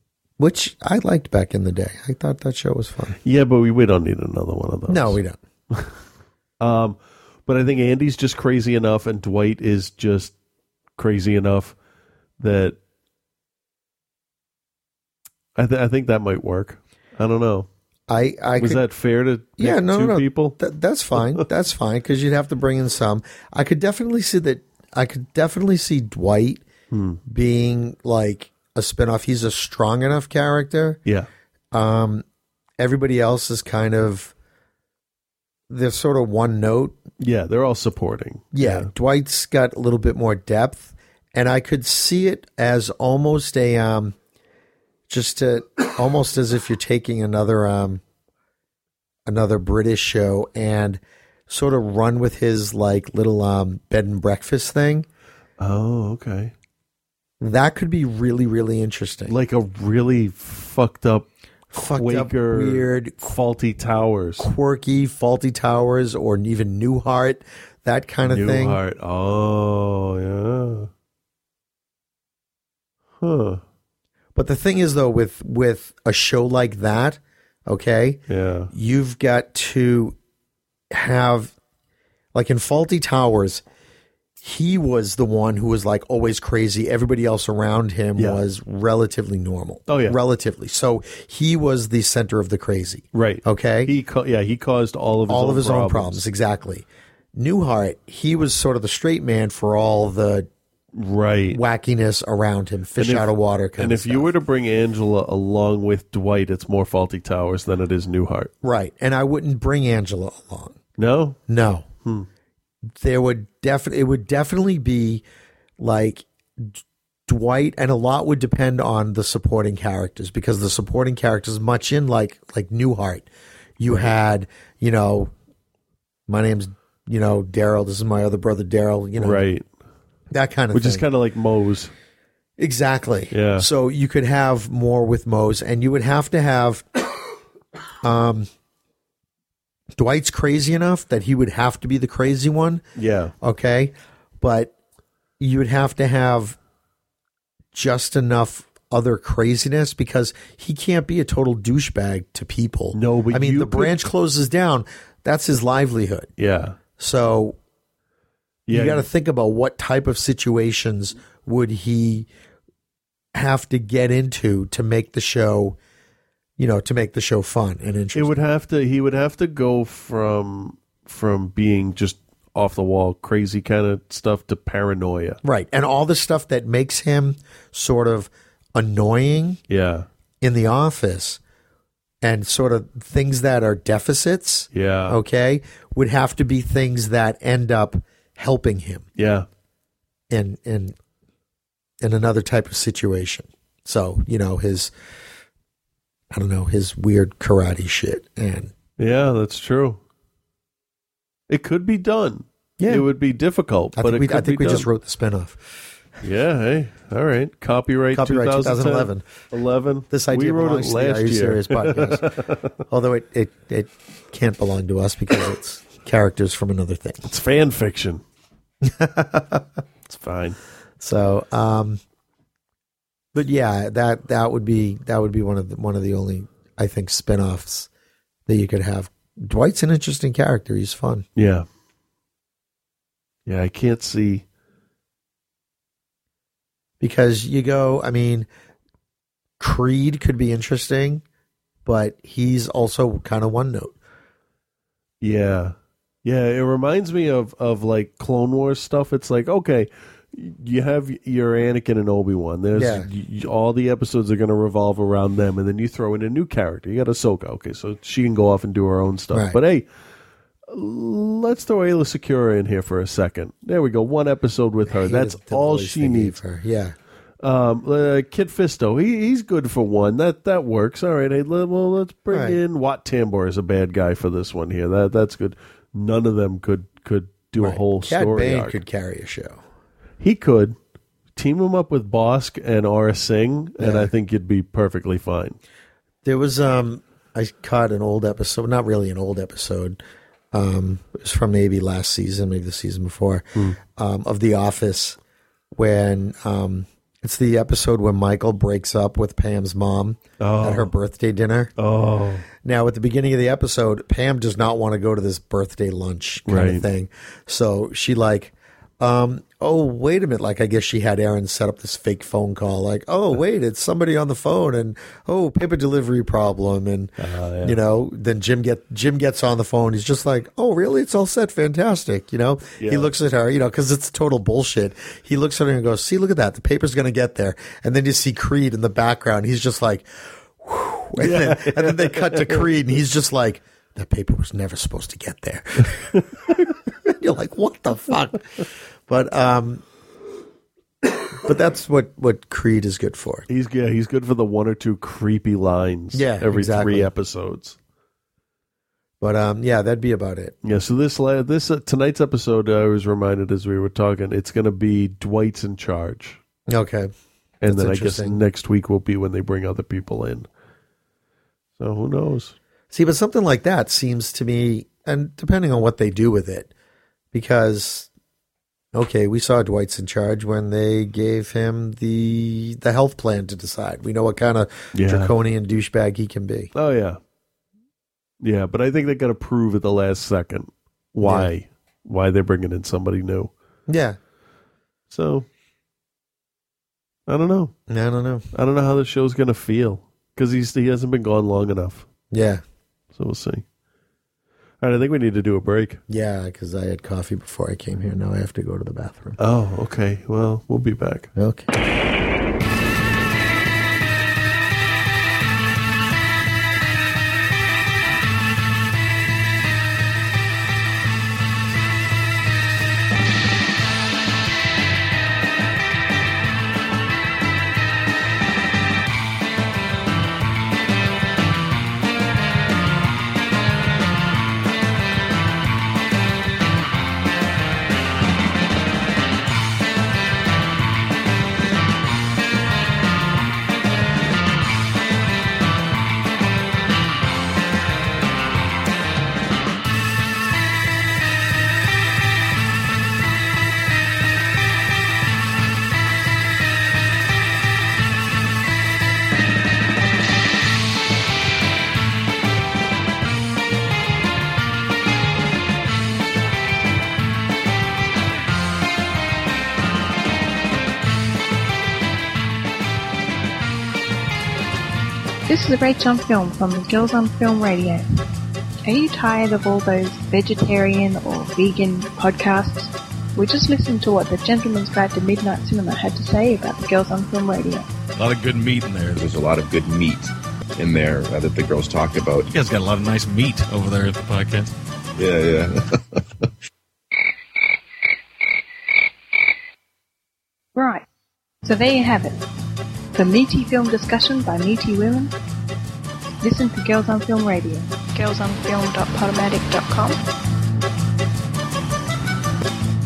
which i liked back in the day i thought that show was fun yeah, but we, we don't need another one of those. no we don't Um, but I think Andy's just crazy enough, and Dwight is just crazy enough that I, th- I think that might work. I don't know. I I Was could, that fair to pick yeah no two no, no. people? That, that's fine that's fine because you'd have to bring in some. I could definitely see that. I could definitely see Dwight Hmm. being like a spinoff. He's a strong enough character. Yeah, Um, everybody else is kind of they're sort of one note. yeah. They're all supporting. Yeah, Dwight's got a little bit more depth, and I could see it as almost a um, just to almost as if you're taking another um another British show and sort of run with his like little um bed and breakfast thing. Oh, okay. That could be really really interesting. Like a really fucked up Fucked up, Quaker weird, faulty towers. Quirky faulty towers or even Newhart, that kind of thing. Newhart. Oh, yeah. Huh. But the thing is, though, with with a show like that, okay, yeah, you've got to have, like in Faulty Towers, he was the one who was like always crazy. Everybody else around him Yeah. was relatively normal. Oh, yeah. relatively. So he was the center of the crazy. Right. Okay. He ca- yeah, he caused all of his all own of his problems. own problems exactly. Newhart, he was sort of the straight man for all the right wackiness around him, fish And if- out of water kind And of if you were to bring Angela along with Dwight, it's more faulty towers than it is Newhart. Right. And I wouldn't bring Angela along. No? No. Hmm. There would definitely it would definitely be like D- Dwight and a lot would depend on the supporting characters because the supporting characters much in like like Newhart. You had, you know, my name's you know, Daryl, this is my other brother Daryl, you know. right. That kind of Which thing. is kind of like Moe's. Exactly. Yeah. So you could have more with Moe's, and you would have to have, um, Dwight's crazy enough that he would have to be the crazy one. Yeah. Okay, but you would have to have just enough other craziness because he can't be a total douchebag to people. No, but I mean you the could- branch closes down. That's his livelihood. Yeah. So Yeah. you got to think about what type of situations would he have to get into to make the show, you know, to make the show fun and interesting. It would have to he would have to go from from being just off the wall crazy kind of stuff to paranoia. Right. And all the stuff that makes him sort of annoying Yeah. in the office and sort of things that are deficits, Yeah. okay, would have to be things that end up helping him Yeah. in in in another type of situation. So, you know, his I don't know, his weird karate shit and Yeah, that's true. It could be done. Yeah. It would be difficult, I but think it we could I think be we just done. wrote the spinoff. Yeah, hey. All right. Copyright, Copyright 2010. 2011. 11. This idea we wrote it belongs to the last Are You year. Serious podcast. Although it, it, it can't belong to us because it's characters from another thing. It's fan fiction. it's fine. So, um, but yeah, that that would be that would be one of the, one of the only I think spin-offs that you could have. Dwight's an interesting character. He's fun. Yeah. Yeah, I can't see. because you go i mean creed could be interesting but he's also kind of one note Yeah. Yeah, it reminds me of of like Clone Wars stuff. It's like, okay, you have your Anakin and Obi-Wan. There's Yeah. y- y- all the episodes are going to revolve around them and then you throw in a new character. You got Ahsoka. Okay, so she can go off and do her own stuff. Right. But hey, let's throw Ayla Secura in here for a second. There we go. One episode with her. hated That's the all voice she they needs. gave her. yeah Um, uh, Kid Fisto, he, he's good for one. That that works. All right. Hey, let, well, let's bring Right. in Watt Tambor is a bad guy for this one here. That that's good. None of them could could do a whole Cad story Bane arc. could carry a show He could team him up with Bosk and Aura Singh, and Yeah. I think you'd be perfectly fine. there was um i caught an old episode not really an old episode um it was from maybe last season maybe the season before Hmm. um of the office when um it's the episode when michael breaks up with pam's mom at her birthday dinner Oh, Now, at the beginning of the episode, Pam does not want to go to this birthday lunch kind Right. of thing. So she like, um, oh wait a minute! Like I guess she had Aaron set up this fake phone call. Like, oh wait, it's somebody on the phone, and oh paper delivery problem, and Uh, you know. Then Jim get Jim gets on the phone. He's just like, oh really? It's all set, fantastic. You know. He Yeah. looks at her, you know, because it's total bullshit. He looks at her and goes, see, look at that. The paper's gonna get there, and then you see Creed in the background. He's just like. And, then, and then they cut to Creed, and he's just like, that paper was never supposed to get there. You're like, what the fuck? But um, But that's what what Creed is good for. He's yeah, he's good for the one or two creepy lines. Yeah, every exactly. three episodes. But um, yeah, that'd be about it. Yeah, so this la- this uh, tonight's episode, I was reminded as we were talking, it's going to be Dwight's in charge, Okay. and That's then I guess interesting. next week will be when they bring other people in. So who knows? See, but something like that seems to me, and depending on what they do with it, because okay, we saw Dwight's in charge when they gave him the the health plan to decide. We know what kind of Yeah. draconian douchebag he can be. Oh yeah, yeah. But I think they got to prove at the last second why why they're bringing in somebody new. Yeah, So I don't know. I don't know. I don't know how the show's going to feel because he's he hasn't been gone long enough. yeah, So we'll see. All right, I think we need to do a break. yeah. Because I had coffee before I came here. Now I have to go to the bathroom. Oh, okay. Well, we'll be back. Okay. This is a Rach on Film from the Girls on Film Radio. Are you tired of all those vegetarian or vegan podcasts? We just listened to what the Gentleman's Guide to Midnight Cinema had to say about the Girls on Film Radio. A lot of good meat in there. There's a lot of good meat in there uh, that the girls talked about. You guys got a lot of nice meat over there at the podcast. Yeah, yeah. Right. So there you have it. The meaty film discussion by meaty women. Listen to Girls on Film Radio. Girlsonfilm.podomatic.com.